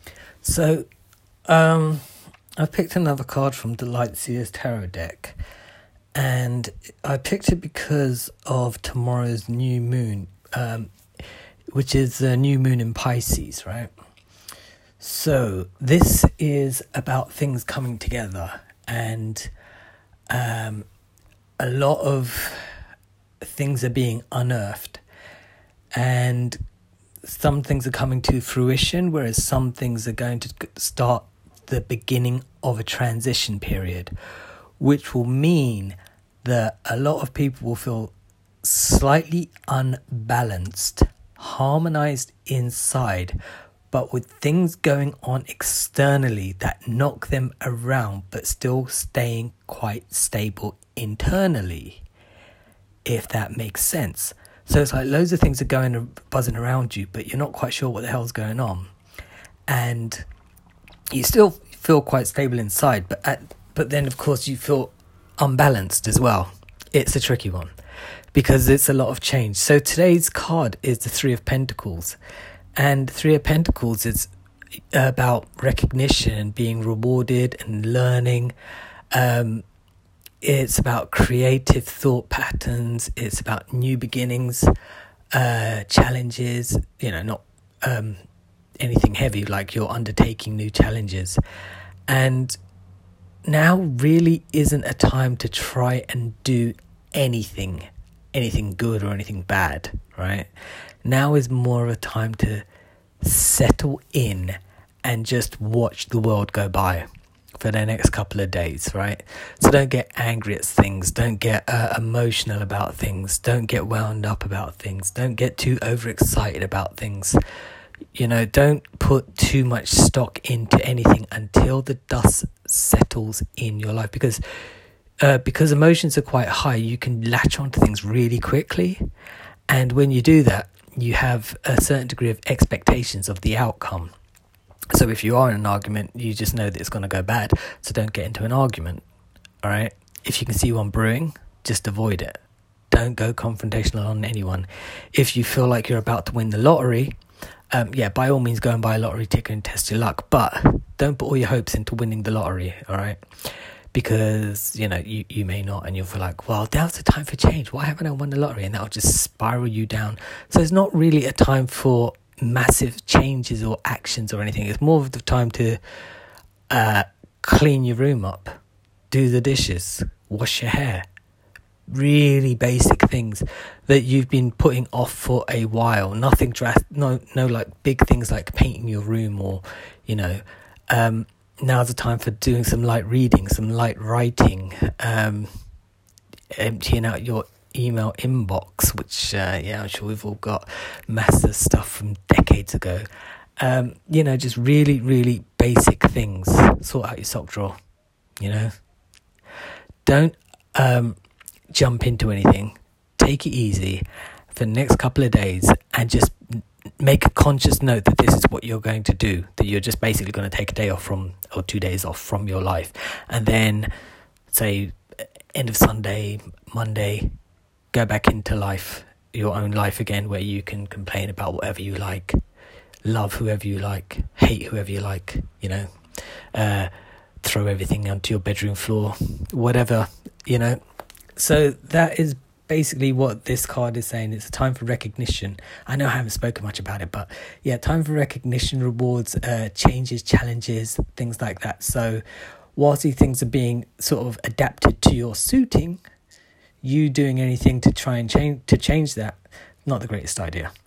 So, um, I've picked another card from the Light Seer's Tarot deck, and I picked it because of tomorrow's new moon, um, which is the new moon in Pisces, right? So, this is about things coming together, and um, a lot of things are being unearthed and some things are coming to fruition, whereas some things are going to start the beginning of a transition period, which will mean that a lot of people will feel slightly unbalanced, harmonized inside, but with things going on externally that knock them around, but still staying quite stable internally, if that makes sense. So it's like loads of things are going buzzing around you, but you're not quite sure what the hell's going on, and you still feel quite stable inside. But at, but then of course you feel unbalanced as well. It's a tricky one because it's a lot of change. So today's card is the Three of Pentacles, and Three of Pentacles is about recognition and being rewarded and learning. Um, it's about creative thought patterns. It's about new beginnings, uh, challenges. You know, not um, anything heavy like you're undertaking new challenges. And now really isn't a time to try and do anything, anything good or anything bad, right? Now is more of a time to settle in and just watch the world go by for the next couple of days, right? So don't get angry at things, don't get uh, emotional about things, don't get wound up about things, don't get too overexcited about things. You know, don't put too much stock into anything until the dust settles in your life because uh, because emotions are quite high, you can latch onto things really quickly. And when you do that, you have a certain degree of expectations of the outcome. So if you are in an argument, you just know that it's going to go bad. So don't get into an argument. All right. If you can see one brewing, just avoid it. Don't go confrontational on anyone. If you feel like you're about to win the lottery, um, yeah, by all means, go and buy a lottery ticket and test your luck. But don't put all your hopes into winning the lottery. All right. Because you know you, you may not, and you'll feel like, well, now's the time for change. Why haven't I won the lottery? And that'll just spiral you down. So it's not really a time for massive changes or actions or anything. It's more of the time to uh, clean your room up, do the dishes, wash your hair. Really basic things that you've been putting off for a while. Nothing drastic, no, no, like big things like painting your room or, you know, um, now's the time for doing some light reading, some light writing, um, emptying out your email inbox, which, uh, yeah, I'm sure we've all got massive stuff from decades ago. Um, you know, just really, really basic things. Sort out your sock drawer, you know. Don't um, jump into anything. Take it easy for the next couple of days and just make a conscious note that this is what you're going to do. That you're just basically going to take a day off from, or two days off from your life. And then, say, end of Sunday, Monday, go back into life, your own life again, where you can complain about whatever you like, love whoever you like, hate whoever you like, you know, uh, throw everything onto your bedroom floor, whatever, you know. So that is basically what this card is saying. It's a time for recognition. I know I haven't spoken much about it, but yeah, time for recognition, rewards, uh, changes, challenges, things like that. So, whilst these things are being sort of adapted to your suiting, you doing anything to try and change to change that? Not the greatest idea.